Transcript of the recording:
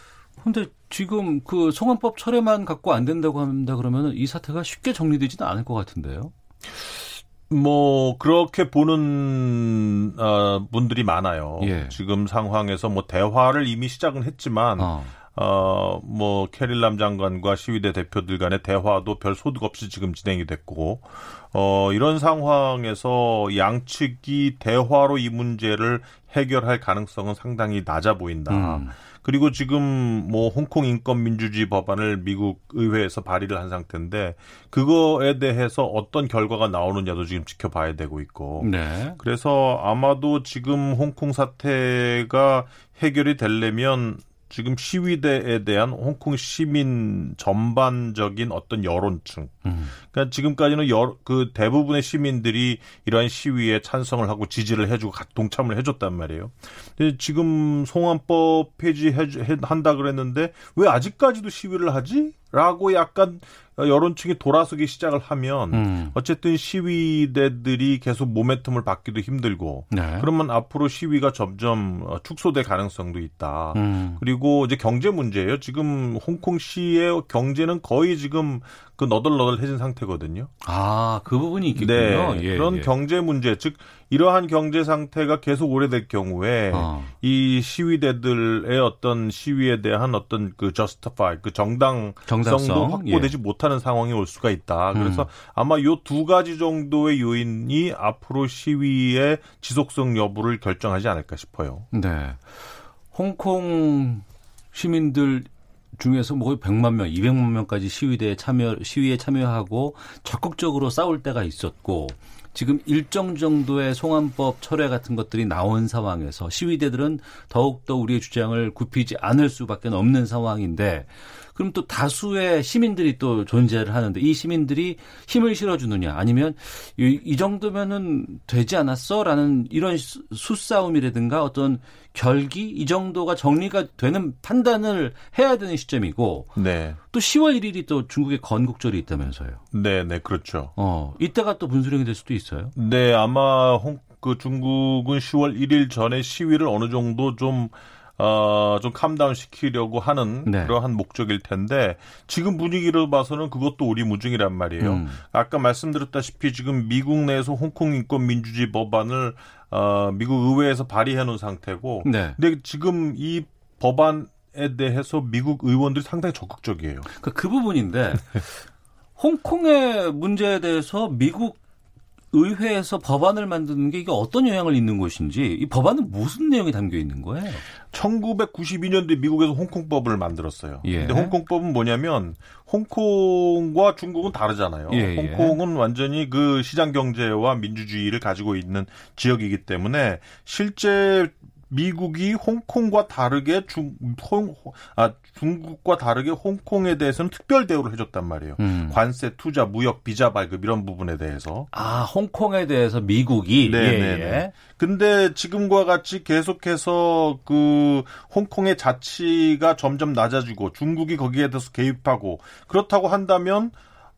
근데 지금 그 송환법 철회만 갖고 안 된다고 한다 그러면 이 사태가 쉽게 정리되지는 않을 것 같은데요. 뭐 그렇게 보는 어, 분들이 많아요. 예. 지금 상황에서 뭐 대화를 이미 시작은 했지만 어. 어, 뭐, 캐릴람 장관과 시위대 대표들 간의 대화도 별 소득 없이 지금 진행이 됐고, 어, 이런 상황에서 양측이 대화로 이 문제를 해결할 가능성은 상당히 낮아 보인다. 음. 그리고 지금 뭐 홍콩 인권 민주주의 법안을 미국 의회에서 발의를 한 상태인데 그거에 대해서 어떤 결과가 나오느냐도 지금 지켜봐야 되고 있고. 네. 그래서 아마도 지금 홍콩 사태가 해결이 되려면 지금 시위대에 대한 홍콩 시민 전반적인 어떤 여론층. 음. 그러니까 지금까지는 여, 그 대부분의 시민들이 이러한 시위에 찬성을 하고 지지를 해주고 동참을 해줬단 말이에요. 근데 지금 송환법 폐지해 한다 그랬는데 왜 아직까지도 시위를 하지? 라고 약간 여론층이 돌아서기 시작을 하면 음. 어쨌든 시위대들이 계속 모멘텀을 받기도 힘들고 네. 그러면 앞으로 시위가 점점 어, 축소될 가능성도 있다. 음. 그리고 이제 경제 문제예요. 지금 홍콩시의 경제는 거의 지금 그 너덜너덜해진 상태거든요. 아, 그 부분이 있겠군요. 네, 예, 그런 예. 경제 문제, 즉 이러한 경제 상태가 계속 오래될 경우에 어. 이 시위대들의 어떤 시위에 대한 어떤 그 justify, 그 정당 정당성도 확보되지 예. 못하는 상황이 올 수가 있다. 그래서 음. 아마 요 두 가지 정도의 요인이 앞으로 시위의 지속성 여부를 결정하지 않을까 싶어요. 네. 홍콩 시민들 중에서 뭐 100만 명, 200만 명까지 시위대에 참여 시위에 참여하고 적극적으로 싸울 때가 있었고 지금 일정 정도의 송환법 철회 같은 것들이 나온 상황에서 시위대들은 더욱더 우리의 주장을 굽히지 않을 수밖에 없는 상황인데 그럼 또 다수의 시민들이 또 존재를 하는데 이 시민들이 힘을 실어주느냐 아니면 이, 이 정도면은 되지 않았어라는 이런 수싸움이라든가 어떤 결기 이 정도가 정리가 되는 판단을 해야 되는 시점이고 네. 또 10월 1일이 또 중국의 건국절이 있다면서요. 네, 네, 그렇죠. 어, 이때가 또 분수령이 될 수도 있어요. 네, 아마 홍, 그 중국은 10월 1일 전에 시위를 어느 정도 좀 어, 좀 캄다운 시키려고 하는 네. 그러한 목적일 텐데 지금 분위기를 봐서는 그것도 우리 무중이란 말이에요. 음. 아까 말씀드렸다시피 지금 미국 내에서 홍콩 인권 민주주의 법안을 어, 미국 의회에서 발의해 놓은 상태고 네. 근데 지금 이 법안 에 대해서 미국 의원들이 상당히 적극적이에요. 그, 그 부분인데 홍콩의 문제에 대해서 미국 의회에서 법안을 만드는 게 이게 어떤 영향을 있는 것인지 이 법안은 무슨 내용이 담겨 있는 거예요? 1992년도에 미국에서 홍콩법을 만들었어요. 예. 근데 홍콩법은 뭐냐면 홍콩과 중국은 다르잖아요. 예, 예. 홍콩은 완전히 그 시장 경제와 민주주의를 가지고 있는 지역이기 때문에 실제 미국이 홍콩과 다르게 중, 홍, 아, 중국과 다르게 홍콩에 대해서는 특별 대우를 해줬단 말이에요. 음. 관세, 투자, 무역, 비자 발급 이런 부분에 대해서. 아, 홍콩에 대해서 미국이. 네, 예, 네, 네. 예. 근데 지금과 같이 계속해서 그 홍콩의 자치가 점점 낮아지고 중국이 거기에 대해서 개입하고 그렇다고 한다면